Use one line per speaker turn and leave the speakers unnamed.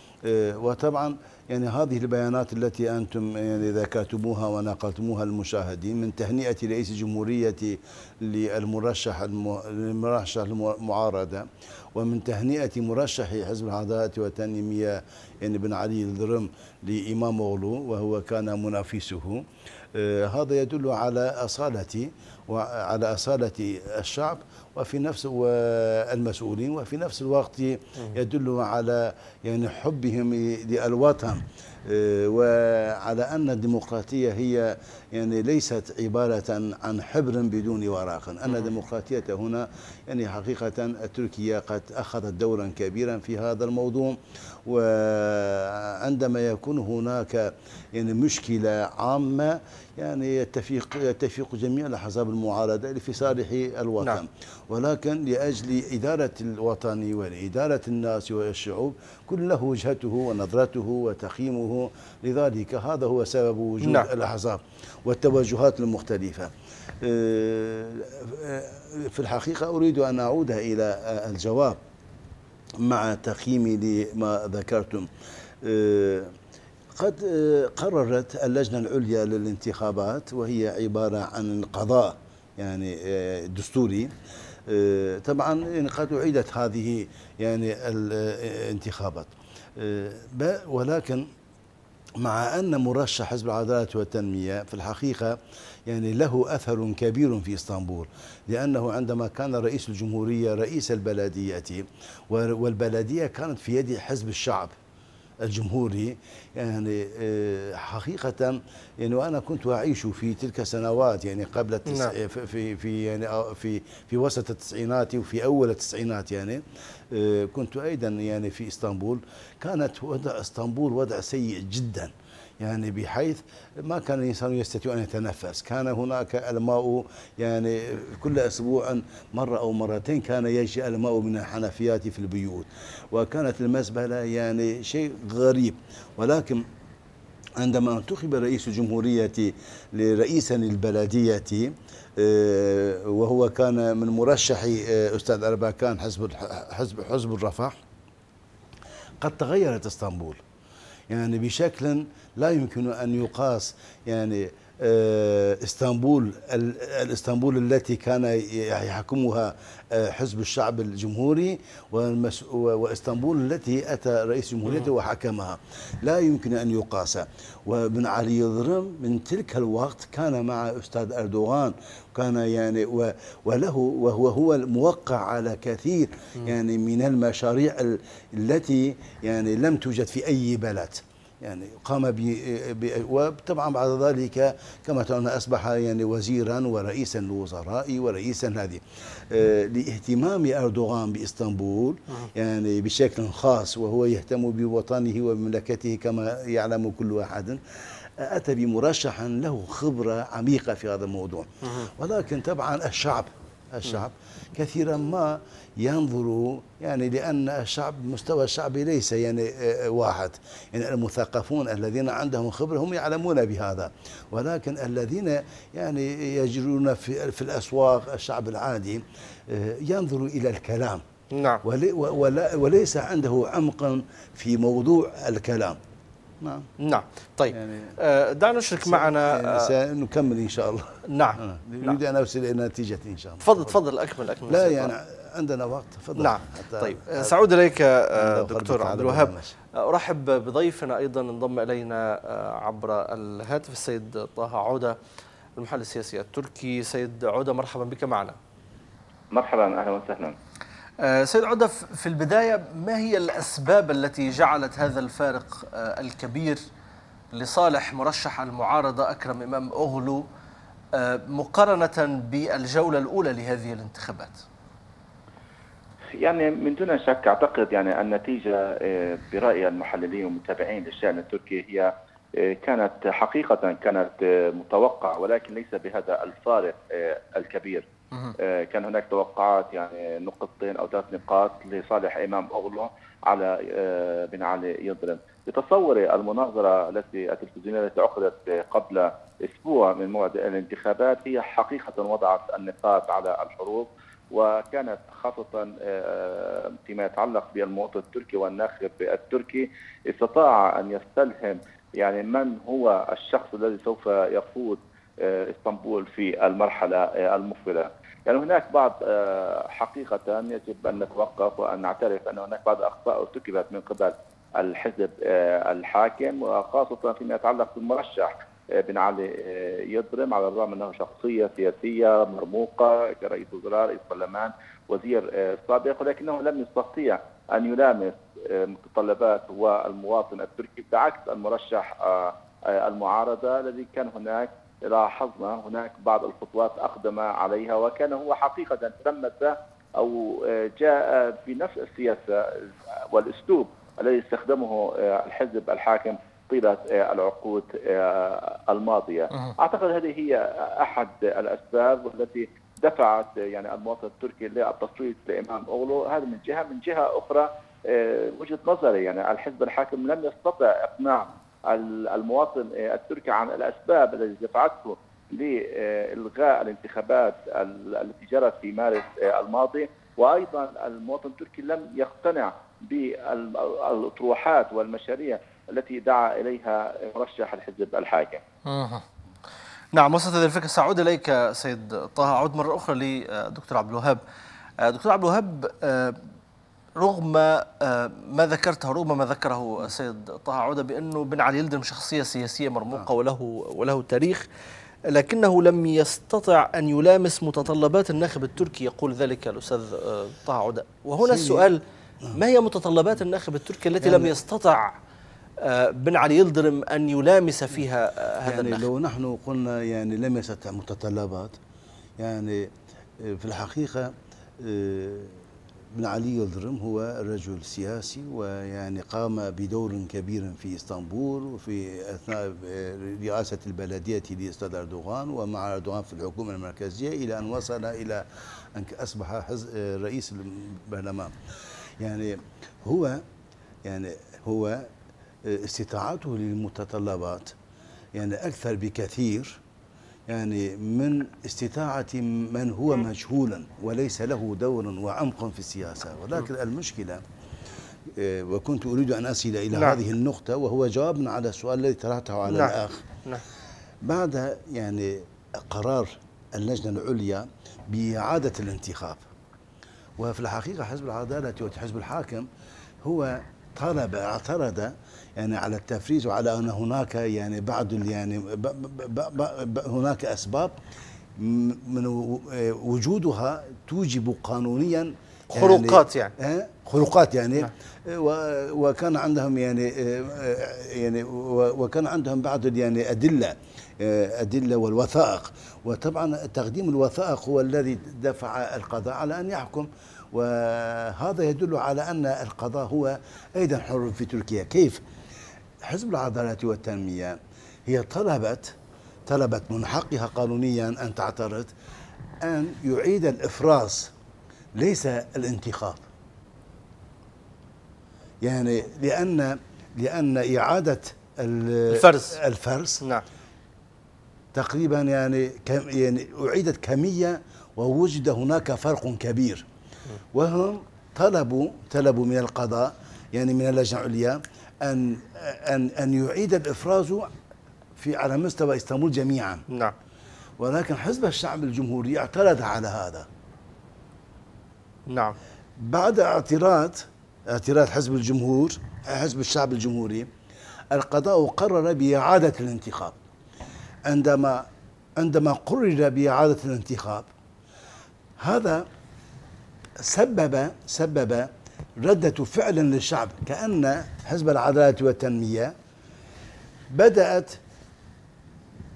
وطبعا يعني هذه البيانات التي أنتم يعني ذكرتموها ونقلتموها للمشاهدين من تهنئة رئيس الجمهورية للمرشح الم- المرشح المعارضة ومن تهنئة مرشح حزب العدالة والتنمية يعني بن علي الذرم لإمام أغلو وهو كان منافسه. آه، هذا يدل على أصالة وعلى أصالة الشعب وفي نفس والمسؤولين وفي نفس الوقت يدل على يعني حبهم للوطن وعلى أن الديمقراطية هي يعني ليست عبارة عن حبر بدون ورق أن الديمقراطية هنا يعني حقيقة تركيا قد أخذت دورا كبيرا في هذا الموضوع. وعندما يكون هناك يعني مشكلة عامة يعني يتفق يتفق جميع الأحزاب المعارضة في صالح الوطن.
نعم.
ولكن لأجل إدارة الوطن ولإدارة الناس والشعوب كل له وجهته ونظرته وتقييمه لذلك هذا هو سبب وجود
نعم.
الأحزاب والتوجهات المختلفة. آه، في الحقيقة أريد أن أعود إلى الجواب مع تقييمي لما ذكرتم. آه، قد آه، قررت اللجنة العليا للانتخابات وهي عبارة عن قضاء يعني دستوري. طبعا يعني قد أعيدت هذه يعني الانتخابات آه، ب- ولكن مع أن مرشح حزب العدالة والتنمية في الحقيقة يعني له أثر كبير في إسطنبول لأنه عندما كان رئيس الجمهورية رئيس البلدية والبلدية كانت في يد حزب الشعب. الجمهوري. يعني آه، حقيقة يعني وأنا كنت أعيش في تلك السنوات يعني قبل التسع
نعم.
في في في يعني آه، في في وسط التسعينات وفي أول التسعينات يعني آه، كنت أيضا يعني في إسطنبول. كانت وضع إسطنبول وضع سيء جدا. يعني بحيث ما كان الإنسان يستطيع أن يتنفس. كان هناك الماء يعني كل أسبوع مرة أو مرتين كان يجي الماء من الحنفيات في البيوت. وكانت المزبلة يعني شيء غريب. ولكن عندما انتخب رئيس الجمهورية لرئيسا للبلدية آه، وهو كان من مرشحي آه، أستاذ أرباكان حزب حزب حزب الرفح قد تغيرت إسطنبول. يعني بشكل لا يمكن أن يقاس يعني آه، إسطنبول الاسطنبول التي كان يحكمها آه، حزب الشعب الجمهوري وإسطنبول التي أتى رئيس الجمهوريه وحكمها. لا يمكن أن يقاس. وبن علي يضرم من تلك الوقت كان مع أستاذ أردوغان كان يعني وله وهو هو الموقع على كثير يعني من المشاريع ال- التي يعني لم توجد في أي بلد. يعني قام ب وطبعا بعد ذلك كما تعلمون أصبح يعني وزيرا ورئيسا للوزراء ورئيسا هذه آه، لاهتمام أردوغان بإسطنبول يعني بشكل خاص وهو يهتم بوطنه وبمملكته كما يعلم كل أحد. أتى بمرشحا له خبرة عميقة في هذا الموضوع. ولكن طبعا الشعب الشعب كثيرا ما ينظر يعني لأن الشعب مستوى الشعبي ليس يعني آه، واحد. يعني المثقفون الذين عندهم خبرة هم يعلمون بهذا. ولكن الذين يعني يجرون في, في الأسواق الشعب العادي آه، ينظر إلى الكلام.
نعم.
وليس عنده عمق في موضوع الكلام. نعم.
نعم. طيب.
يعني
آه، دعنا نشرك معنا
يعني
آه،
سنكمل إن شاء الله.
نعم.
آه،
نعم.
نريد أن أوصل إلى نتيجة إن شاء الله.
تفضل تفضل أكمل أكمل.
لا يعني. عندنا وقت تفضل.
نعم. طيب. سأعود إليك آه،
لو
دكتور عبد الوهاب. أرحب بضيفنا أيضا انضم إلينا آه، عبر الهاتف السيد طه عودة المحلل السياسي التركي. سيد عودة مرحبا بك معنا.
مرحبا أهلا وسهلا.
سيد عدة ف- في البداية ما هي الأسباب التي جعلت هذا الفارق الكبير لصالح مرشح المعارضة أكرم إمام أغلو مقارنة بالجولة الأولى لهذه الانتخابات؟
يعني من دون شك أعتقد يعني النتيجة آه، برأي المحللين والمتابعين للشأن التركي هي آه، كانت حقيقة كانت آه، متوقعة ولكن ليس بهذا الفارق الكبير. كان هناك توقعات يعني نقطتين أو ثلاث نقاط لصالح إمام اوغلو على بن علي يضرب. بتصوري المناظرة التي التلفزيونيه التي عقدت قبل أسبوع من موعد الانتخابات هي حقيقة وضعت النقاط على الحروف وكانت خاصة آه، فيما يتعلق بالمواطن التركي والناخب التركي استطاع أن يستلهم يعني من هو الشخص الذي سوف يقود آه، إسطنبول في المرحلة آه، المقبلة. يعني هناك بعض حقيقة يجب أن نتوقف وأن نعترف أن هناك بعض الأخطاء ارتكبت من قبل الحزب الحاكم وخاصة فيما يتعلق بالمرشح. بن علي آه، يضرم على الرغم أنه شخصية سياسية مرموقة كرئيس وزراء رئيس برلمان وزير آه، سابق ولكنه لم يستطيع أن يلامس آه، متطلبات والمواطن التركي بعكس المرشح المعارضة الذي كان هناك لاحظنا هناك بعض الخطوات أقدم عليها وكان هو حقيقة تلمس آه، جاء بنفس السياسة والأسلوب الذي استخدمه الحزب الحاكم طيلة آه، العقود آه، الماضية. أعتقد هذه هي أحد الأسباب والتي دفعت يعني المواطن التركي للتصويت لإمام أوغلو هذا من جهة. من جهة أخرى آه، وجهة نظري يعني الحزب الحاكم لم يستطع إقناع ال- المواطن آه، التركي عن الأسباب التي دفعته لإلغاء الانتخابات ال- التي جرت في مارس آه، الماضي. وأيضا المواطن التركي لم يقتنع بالأطروحات والمشاريع التي دعا إليها مرشح الحزب الحاكم.
نعم وصلت هذه الفكرة سأعود إليك سيد طه. أعود مرة أخرى لدكتور عبد الوهاب. آه، دكتور عبد الوهاب آه، رغم آه، ما ذكرته رغم ما ذكره السيد طه عودة بأنه بن علي يلدرم شخصية سياسية مرموقة وله وله تاريخ لكنه لم يستطع أن يلامس متطلبات الناخب التركي يقول ذلك الأستاذ طه عودة. وهنا
سيدي-
السؤال ما هي متطلبات الناخب التركي التي لم
يعني-
يستطع آه، بن علي يلدرم أن يلامس فيها آه، هذا
يعني
الناخب
لو نحن قلنا يعني لم يستطع متطلبات يعني آه، في الحقيقة آه، بن علي يلدرم هو رجل سياسي ويعني قام بدور كبير في إسطنبول وفي أثناء آه، رئاسه البلدية لأستاذ أردوغان ومع أردوغان في الحكومة المركزية إلى أن وصل إلى أن أصبح آه، رئيس البرلمان. يعني هو يعني هو آه، استطاعته للمتطلبات يعني أكثر بكثير يعني من استطاعة من هو مجهولا وليس له دور وعمق في السياسة ولكن المشكلة آه، وكنت أريد أن أصل إلى.
نعم.
هذه النقطة وهو جواب على السؤال الذي طرحته على
نعم.
الأخ
نعم
بعد يعني قرار اللجنة العليا بإعادة الانتخاب وفي الحقيقة حزب العدالة وحزب الحاكم هو طلب اعترض يعني على التفريز وعلى أن هناك يعني بعض يعني ب ب ب هناك أسباب م- من و- وجودها توجب قانونيا
خروقات يعني.
آه، خروقات يعني.
نعم.
و- وكان عندهم يعني آه، آه، يعني وكان عندهم بعض يعني أدلة آه، أدلة والوثائق. وطبعا تقديم الوثائق هو الذي دفع القضاء على أن يحكم. وهذا يدل على أن القضاء هو أيضا حر في تركيا. كيف؟ حزب العدالة والتنمية هي طلبت طلبت من حقها قانونيا أن تعترض أن يعيد الإفراز ليس الانتخاب. يعني لأن لأن إعادة ال-
الفرز.
الفرز
نعم.
تقريبا يعني كم يعني أعيدت كمية ووجد هناك فرق كبير. وهم طلبوا طلبوا من القضاء يعني من اللجنة العليا أن أن أن يعيد الإفراز في على مستوى إسطنبول جميعا.
نعم.
ولكن حزب الشعب الجمهوري اعترض على هذا.
نعم.
بعد اعتراض اعتراض حزب الجمهور حزب الشعب الجمهوري القضاء قرر بإعادة الانتخاب. عندما عندما قرر بإعادة الانتخاب هذا سبب سبب ردة فعل للشعب كأن حزب العدالة والتنمية بدأت